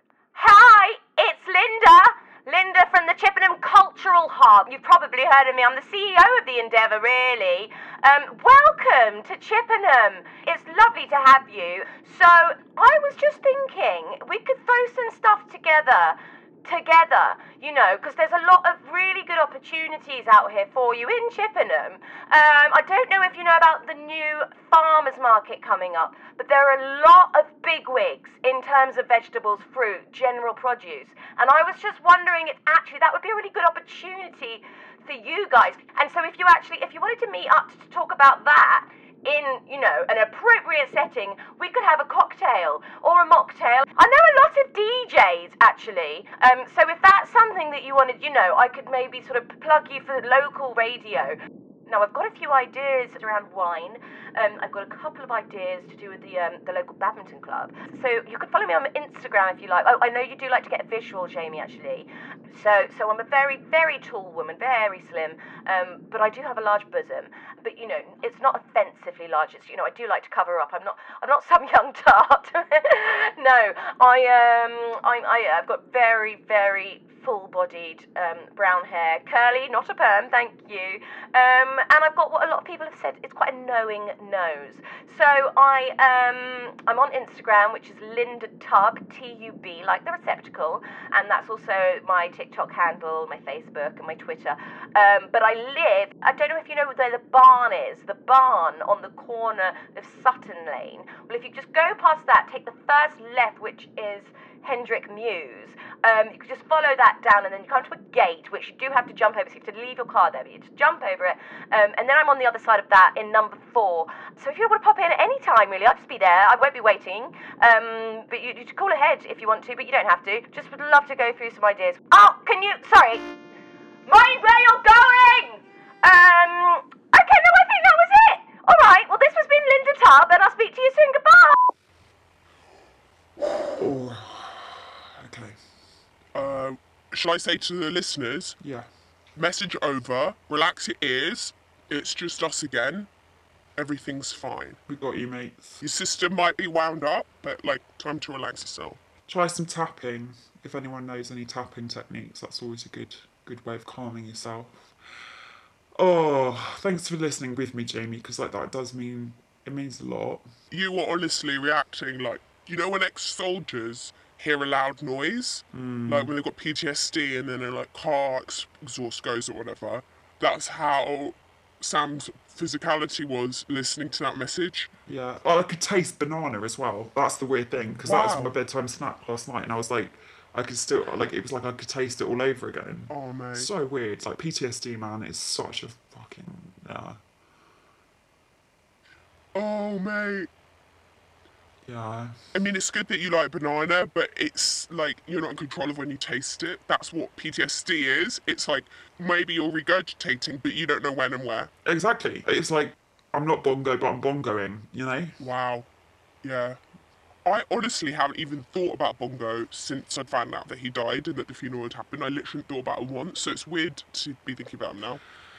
Hi, it's Linda. Linda from the Chippenham Cultural Hub. You've probably heard of me. I'm the CEO of the Endeavour, really. Um, welcome to Chippenham. It's lovely to have you. So, I was just thinking we could throw some stuff together. Together, you know, because there's a lot of really good opportunities out here for you in Chippenham. Um, I don't know if you know about the new farmers market coming up, but there are a lot of big wigs in terms of vegetables, fruit, general produce. And I was just wondering if actually that would be a really good opportunity for you guys. And so if you actually, if you wanted to meet up to talk about that in, you know, an appropriate setting, we could have a cocktail or a mocktail. I know a lot of DJs actually. Um, so if that's something that you wanted, you know, I could maybe sort of plug you for local radio. Now I've got a few ideas around wine. Um, I've got a couple of ideas to do with the um, the local badminton club. So you could follow me on Instagram if you like. Oh, I know you do like to get visual, Jamie. Actually, so so I'm a very very tall woman, very slim, um, but I do have a large bosom. But you know, it's not offensively large. It's you know, I do like to cover up. I'm not I'm not some young tart. no, I um I, I I've got very very full-bodied um, brown hair, curly, not a perm, thank you. Um, and I've got what a lot of people have said it's quite a knowing nose. So I um, I'm on Instagram, which is Linda Tub T U B, like the receptacle, and that's also my TikTok handle, my Facebook, and my Twitter. Um, but I live. I don't know if you know where the barn is. The barn on the corner of Sutton Lane. Well, if you just go past that, take the first left, which is Hendrick Mews. Um, you can just follow that down, and then you come to a gate, which you do have to jump over. So you have to leave your car there, but you just jump over it. Um, and then I'm on the other side of that in number four. So if you want to pop in at any time, really, I'll just be there. I won't be waiting. Um, but you, you just call ahead if you want to, but you don't have to. Just would love to go through some ideas. Oh, can you? Sorry, mind where you're going. Um, okay, no, I think that was it. All right. Well, this has been Linda Tubb, and I'll speak to you soon. Goodbye. Oh. Okay. Uh, shall I say to the listeners, Yeah. message over, relax your ears, it's just us again, everything's fine. We got you, mates. Your system might be wound up, but like, time to relax yourself. Try some tapping. If anyone knows any tapping techniques, that's always a good good way of calming yourself. Oh, thanks for listening with me, Jamie, because like that does mean it means a lot. You were honestly reacting like, you know, when ex soldiers hear a loud noise, like when they've got PTSD and then their like car ex- exhaust goes or whatever, that's how Sam's physicality was listening to that message. Yeah. Well, I could taste banana as well. That's the weird thing because that Wow. was my bedtime snack last night, and I was like, I could still like it was like I could taste it all over again. Oh, mate. So weird. Like PTSD, man, is such a fucking. Uh, oh, mate. yeah. I mean, it's good that you like banana, but it's like you're not in control of when you taste it. That's what PTSD is. It's like maybe you're regurgitating, but you don't know when and where. Exactly. It's like I'm not bongo, but I'm bongoing. You know. Wow. Yeah. I honestly haven't even thought about Bongo since I'd found out that he died and that the funeral had happened. I literally thought about it once, so it's weird to be thinking about him now.